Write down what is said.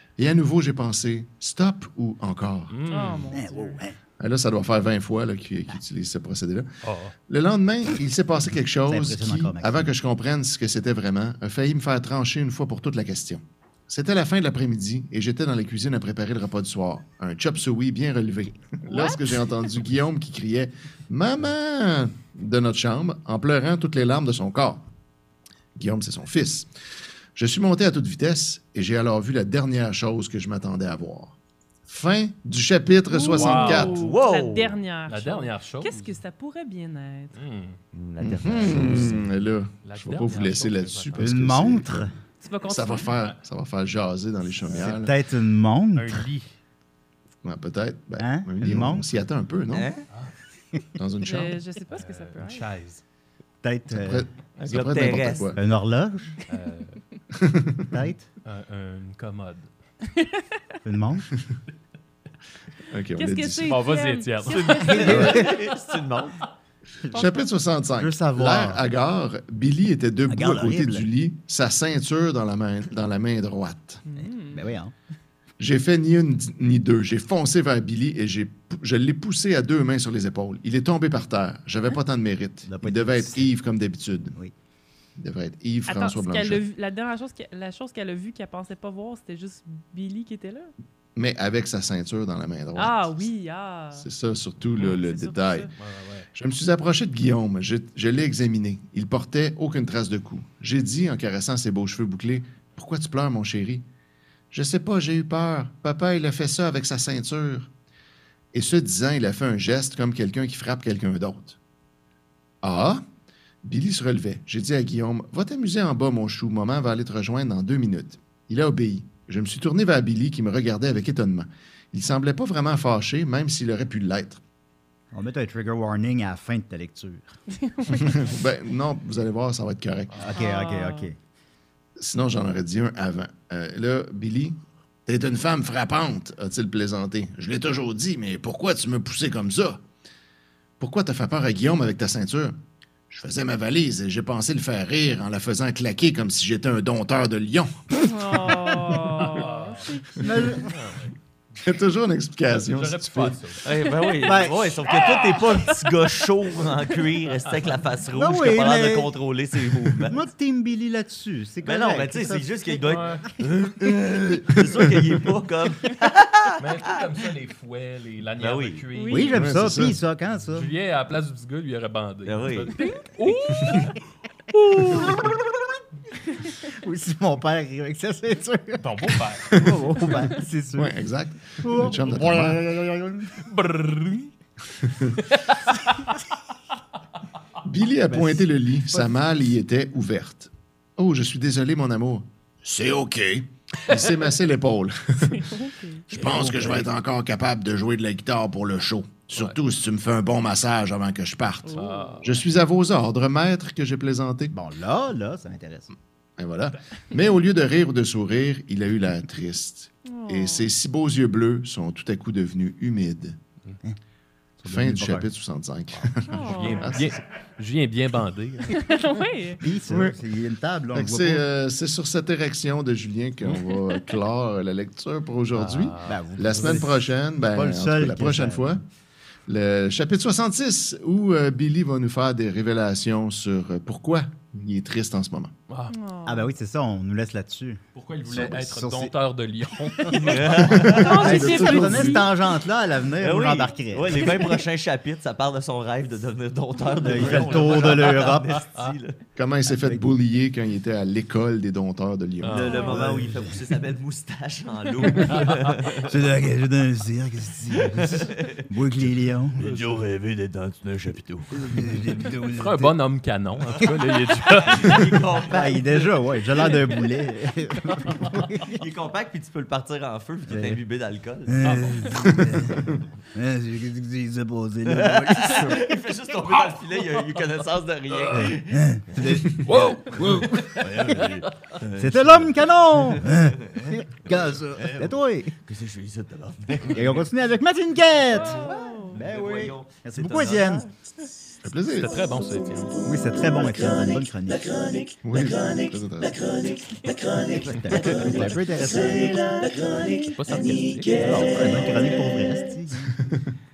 Et à nouveau, j'ai pensé, stop ou encore? oh mon Hein, wow, Dieu. hein. Ah, Là, ça doit faire 20 fois là, qu'il qu'il utilise ce procédé-là. Oh. Le lendemain, il s'est passé quelque chose impressionnant qui, encore, Maxime. avant que je comprenne ce que c'était vraiment, a failli me faire trancher une fois pour toute la question. C'était la fin de l'après-midi et j'étais dans la cuisine à préparer le repas du soir. Un chop suey bien relevé. Lorsque j'ai entendu Guillaume qui criait Maman de notre chambre en pleurant toutes les larmes de son corps. Guillaume, c'est son fils. Je suis monté à toute vitesse et j'ai alors vu la dernière chose que je m'attendais à voir. Fin du chapitre 64. Wow. Wow. La dernière. La chose. dernière chose. Qu'est-ce que ça pourrait bien être? Hmm. Mm, La dernière chose. Hmm, et là, La je ne vais pas dernière vous laisser chose que là-dessus. j'attends. parce que Une c'est- montre? Tu vas Ça continuer. va faire, ça va faire jaser dans les chaumières. C'est là. peut-être une montre. Un lit. Ouais, peut-être. Ben, Hein? un Une lit, on- montre? Euh, on s'y attend un peu, non? Hein? Dans une chambre. Euh, Je, je sais pas ce que ça peut Euh, Une être. chaise. Peut-être euh, Après, Un ça globe pourrait être n'importe terrestre. quoi. une horloge? Euh, Peut-être? un- une commode. Une montre? OK, on l'a Qu'est-ce que dit. c'est? Bon, vas-y, Étienne? Étienne. Qu'est-ce que c'est? si tu demandes. Chapitre 65. Je veux savoir. L'air hagard, Billy était debout Hagard à côté horrible. du lit, sa ceinture dans la main, dans la main droite. Hmm. Ben oui, hein. J'ai fait ni une ni deux. J'ai foncé vers Billy et j'ai, pou- je l'ai poussé à deux mains sur les épaules. Il est tombé par terre. J'avais pas tant de mérite. Hein? Il a pas Il été devait être poussé. Yves comme d'habitude. Oui. Il devait être Yves Attends, François ce qu'elle a Blanchet. vu- la dernière chose qu'elle, la chose qu'elle a vue qu'elle pensait pas voir, c'était juste Billy qui était là. Mais avec sa ceinture dans la main droite. Ah oui, ah. C'est ça, surtout le, le C'est surtout détail. ça. Je me suis approché de Guillaume. Je, je l'ai examiné. Il portait aucune trace de coup. J'ai dit, en caressant ses beaux cheveux bouclés, Pourquoi tu pleures, mon chéri Je sais pas, j'ai eu peur. Papa, il a fait ça avec sa ceinture. Et ce disant, il a fait un geste comme quelqu'un qui frappe quelqu'un d'autre. Ah Billy se relevait. J'ai dit à Guillaume Va t'amuser en bas, mon chou. Maman va aller te rejoindre dans deux minutes. Il a obéi. Je me suis tourné vers Billy qui me regardait avec étonnement. Il semblait pas vraiment fâché, même s'il aurait pu l'être. On met un trigger warning à la fin de ta lecture. ben non, vous allez voir, ça va être correct. OK, Ah. OK, OK. Sinon, j'en aurais dit un avant. Euh, là, Billy, t'es une femme frappante, a-t-il plaisanté. Je l'ai toujours dit, mais pourquoi tu me poussais comme ça? Pourquoi t'as fait peur à Guillaume avec ta ceinture? Je faisais ma valise et j'ai pensé le faire rire en la faisant claquer comme si j'étais un dompteur de lion. Ah, Oh. Il y a toujours une explication. J'aurais si pu tu fais- faire ça. Eh ben oui, Ben- ouais, sauf que toi, t'es pas le petit gars chaud en cuir, resté avec la face rouge, Ben qui oui, a pas l'air mais- de contrôler ses Ah. mouvements. Moi, Team Billy là-dessus. C'est Mais Ben correct. non, mais tu sais, c'est juste qu'il doit être. Ouais. C'est sûr qu'il est pas comme. Mais tout comme ça, les fouets, les lanières Ben oui. de cuir. Oui, j'aime Ouais, ça. c'est Puis ça, quand ça? Julien, à la place du petit gars, lui aurait bandé. Ben oui. Oh! Oui, si mon père rit avec sa ceinture. Ton beau-père. oh, oh, ben, c'est sûr. Ouais, exact. Oh. Le chum de ta mère. Billy Ben, a pointé le lit. Sa malle y était ouverte. Oh, je suis désolé, mon amour. C'est OK. Il s'est massé l'épaule. Je pense que je vais être encore capable de jouer de la guitare pour le show. Surtout si tu me fais un bon massage avant que je parte. Ah. Je suis à vos ordres, maître, que j'ai plaisanté. Bon, là, là, ça m'intéresse. Et voilà. Mais au lieu de rire ou de sourire, il a eu l'air triste. Oh. Et ses si beaux yeux bleus sont tout à coup devenus humides. Fin devenus du le bonheur. chapitre 65. Ah, Ah, ben Julien, bien, Julien bien bandé. oui. Puis ça, c'est- il y a une table, là, on Fait le que voit C'est pas. euh, c'est sur cette érection de Julien qu'on va clore la lecture pour aujourd'hui. Ah. Ben, vous- La semaine prochaine, ben, pas le en tout seul cas, la qui prochaine fait. fois, le chapitre 66, où euh, Billy va nous faire des révélations sur euh, pourquoi il est triste en ce moment. Ah, Ah, ben oui, c'est ça, on nous laisse là-dessus. pourquoi il voulait Sur- être sur ses- dompteur de lion? Quand Hey, si j'étais je prenais cette petit. tangente-là à l'avenir, Ben on oui. l'embarquerait. Ouais, les 20 prochains chapitres, ça parle de son rêve de devenir dompteur de Il fait lion, le tour là. de l'Europe. Esti, là. Comment il s'est fait Avec- boulier quand il était à l'école des dompteurs de Lyon. Le, le Ah. moment où il fait pousser sa belle moustache en l'eau. C'est dans c'est dans un cirque, qu'est-ce que tu dis? Bois avec les lions. J'ai toujours rêvé d'être dans un chapiteau. Il ferait un bon homme canon. En tout cas, là, il est déjà... Il compare. Ben, il est déjà, ouais, j'ai l'air d'un boulet. Il est compact, puis tu peux le partir en feu, puis tu Ouais. est imbibé d'alcool. Euh, Hein, c'est- Qu'est-ce que tu sais poser là? Il fait juste tomber dans le filet, il a eu connaissance de Ah. rien. Hein? Wow! Wow! Ben C'était l'homme canon! Hein? Quand ça? Eh, C'est toi! Qu'est-ce que je fais ici de là? Et on continue avec Martine Quête! Ben oui. Merci C'est beaucoup, étonnant. Étienne! Ça fait plaisir. C'était très bon, ça, Étienne. Oui, c'est très bon, Étienne, une bonne chronique. Oui, très intéressant. C'était un peu intéressant. C'est pas sarcastique. Alors, une bonne chronique pour vrai, esti.